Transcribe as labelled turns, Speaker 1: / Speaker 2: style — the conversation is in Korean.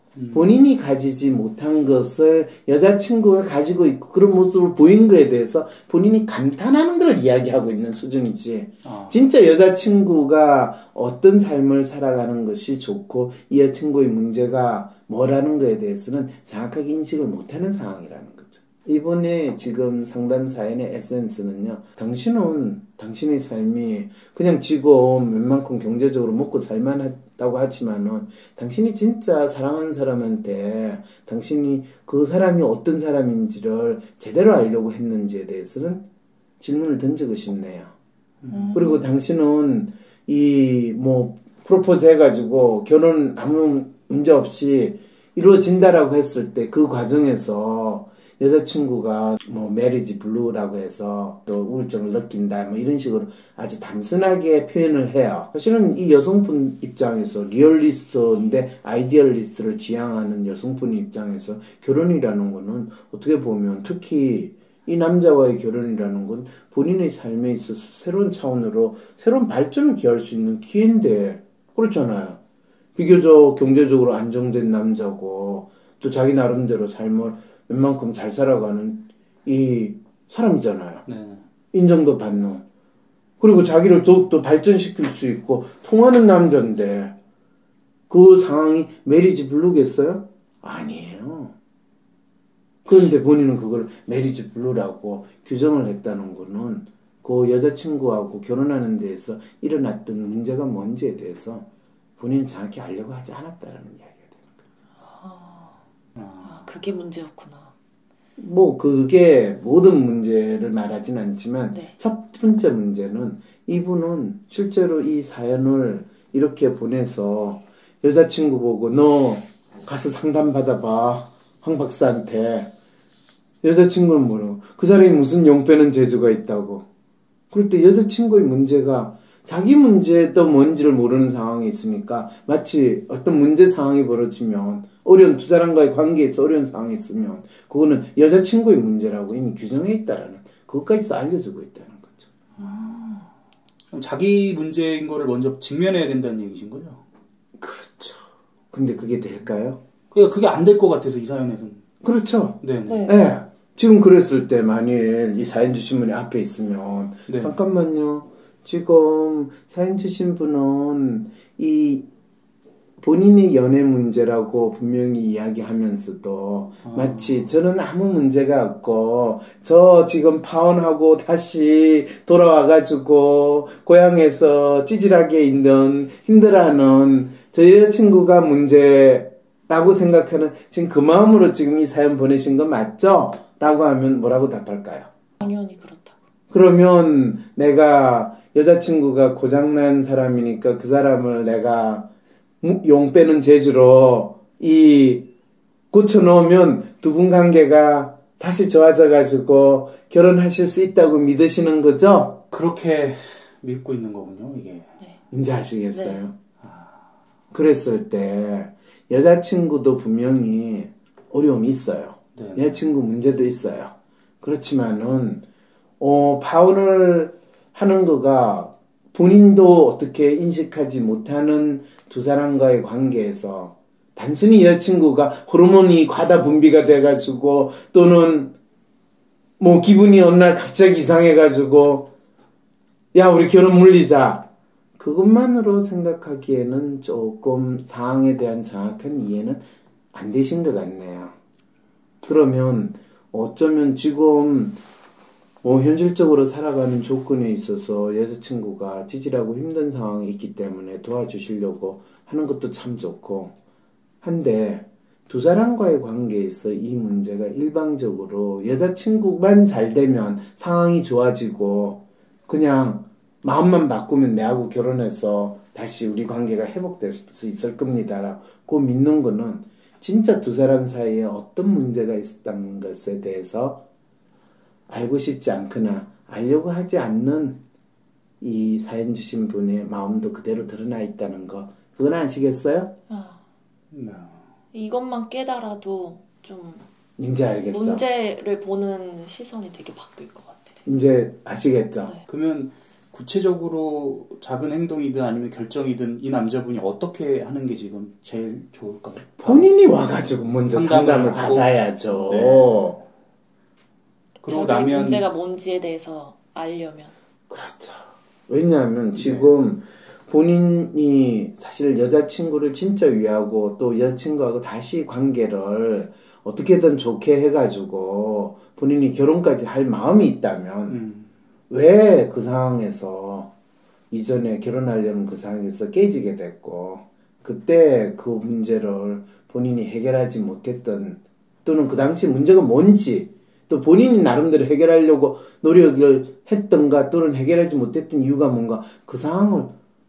Speaker 1: 본인이 가지지 못한 것을 여자친구가 가지고 있고 그런 모습을 보인 거에 대해서 본인이 감탄하는 걸 이야기하고 있는 수준이지
Speaker 2: 아.
Speaker 1: 진짜 여자친구가 어떤 삶을 살아가는 것이 좋고 이 여자친구의 문제가 뭐라는 거에 대해서는 정확하게 인식을 못하는 상황이라는 거죠. 이번에 지금 상담 사연의 에센스는요. 당신은 당신의 삶이 그냥 지금 웬만큼 경제적으로 먹고 살만 하다고 하지만은 당신이 진짜 사랑하는 사람한테 당신이 그 사람이 어떤 사람인지를 제대로 알려고 했는지에 대해서는 질문을 던지고 싶네요. 그리고 당신은 이 뭐 프로포즈 해가지고 결혼 아무 문제 없이 이루어진다라고 했을 때 그 과정에서 여자친구가 뭐 메리지 블루라고 해서 또 우울증을 느낀다 뭐 이런 식으로 아주 단순하게 표현을 해요. 사실은 이 여성분 입장에서 리얼리스트인데 아이디얼리스트를 지향하는 여성분 입장에서 결혼이라는 거는 어떻게 보면 특히 이 남자와의 결혼이라는 건 본인의 삶에 있어서 새로운 차원으로 새로운 발전을 기할 수 있는 기회인데 그렇잖아요. 비교적 경제적으로 안정된 남자고 또 자기 나름대로 삶을 웬만큼 잘 살아가는 이 사람이잖아요.
Speaker 2: 네.
Speaker 1: 인정도 받는. 그리고 자기를 더욱더 발전시킬 수 있고 통하는 남자인데 그 상황이 메리지 블루겠어요? 아니에요. 그런데 본인은 그걸 메리지 블루라고 규정을 했다는 거는 그 여자친구하고 결혼하는 데에서 일어났던 문제가 뭔지에 대해서 본인은 정확히 알려고 하지 거예요.
Speaker 3: 아, 그게 문제였구나.
Speaker 1: 뭐 그게 모든 문제를 말하진 않지만
Speaker 3: 네.
Speaker 1: 첫 번째 문제는 이분은 실제로 이 사연을 이렇게 보내서 여자친구 보고 너 가서 상담 받아봐 황 박사한테 여자친구는 뭐라고 그 사람이 무슨 용 빼는 재주가 있다고 그럴 때 여자친구의 문제가 자기 문제도 뭔지를 모르는 상황이 있으니까 마치 어떤 문제 상황이 벌어지면 어려운 두 사람과의 관계에서 어려운 상황이 있으면 그거는 여자친구의 문제라고 이미 규정해 있다라는 그것까지도 알려주고 있다는 거죠.
Speaker 2: 그럼 자기 문제인 거를 먼저 직면해야 된다는 얘기신 거죠?
Speaker 1: 그렇죠. 근데 그게 될까요?
Speaker 2: 그러니까 그게 안 될 것 같아서 이 사연에서는.
Speaker 1: 그렇죠.
Speaker 2: 네네.
Speaker 3: 네.
Speaker 1: 예. 지금 그랬을 때 만일 이 사연 주신 분이 앞에 있으면
Speaker 2: 네.
Speaker 1: 잠깐만요. 지금 사연 주신 분은 이 본인의 연애 문제라고 분명히 이야기하면서도 마치 저는 아무 문제가 없고 저 지금 파혼하고 다시 돌아와가지고 고향에서 찌질하게 있는 힘들어하는 저 여자친구가 문제라고 생각하는 지금 그 마음으로 지금 이 사연 보내신 거 맞죠? 라고 하면 뭐라고 답할까요?
Speaker 3: 당연히 그렇다고.
Speaker 1: 그러면 내가 여자친구가 고장난 사람이니까 그 사람을 내가 무- 용 빼는 재주로 이 고쳐놓으면 두 분 관계가 다시 좋아져가지고 결혼하실 수 있다고 믿으시는 거죠?
Speaker 2: 그렇게 믿고 있는 거군요, 이게.
Speaker 3: 네.
Speaker 1: 이제 아시겠어요? 그랬을 때 여자친구도 분명히 어려움이 있어요.
Speaker 2: 네.
Speaker 1: 여자친구 문제도 있어요. 그렇지만은 어, 파혼을 하는 거가 본인도 어떻게 인식하지 못하는 두 사람과의 관계에서 단순히 여자친구가 호르몬이 과다 분비가 돼가지고 또는 뭐 기분이 어느 날 갑자기 이상해가지고 야 우리 결혼 물리자 그것만으로 생각하기에는 조금 상황에 대한 정확한 이해는 안 되신 것 같네요. 그러면 어쩌면 지금 어, 현실적으로 살아가는 조건에 있어서 여자친구가 찌질하고 힘든 상황이 있기 때문에 도와주시려고 하는 것도 참 좋고. 한데 두 사람과의 관계에서 이 문제가 일방적으로 여자친구만 잘 되면 상황이 좋아지고 그냥 마음만 바꾸면 내하고 결혼해서 다시 우리 관계가 회복될 수 있을 겁니다라고 믿는 거는 진짜 두 사람 사이에 어떤 문제가 있었다는 것에 대해서 알고 싶지 않거나 알려고 하지 않는 이 사연 주신 분의 마음도 그대로 드러나 있다는 거 그건 아시겠어요?
Speaker 3: 아,
Speaker 2: 네.
Speaker 3: 이것만 깨달아도 좀
Speaker 1: 이제 알겠죠?
Speaker 3: 문제를 보는 시선이 되게 바뀔 것 같아요.
Speaker 1: 이제 아시겠죠?
Speaker 3: 네.
Speaker 2: 그러면 구체적으로 작은 행동이든 아니면 결정이든 이 남자분이 어떻게 하는 게 지금 제일 좋을까요?
Speaker 1: 본인이 와가지고 먼저
Speaker 2: 상담을
Speaker 1: 상담을. 받아야죠.
Speaker 2: 네. 그러고
Speaker 3: 자기
Speaker 2: 나면
Speaker 3: 문제가 뭔지에 대해서 알려면
Speaker 1: 그렇죠. 왜냐하면 지금 본인이 사실 여자친구를 진짜 위하고 또 여자친구하고 다시 관계를 어떻게든 좋게 해가지고 본인이 결혼까지 할 마음이 있다면
Speaker 2: 음,
Speaker 1: 왜그 상황에서 이전에 결혼하려는 그 상황에서 깨지게 됐고 그때 그 문제를 본인이 해결하지 못했던 또는 그 당시 문제가 뭔지 또 본인이 나름대로 해결하려고 노력을 했던가 또는 해결하지 못했던 이유가 뭔가 그 상황을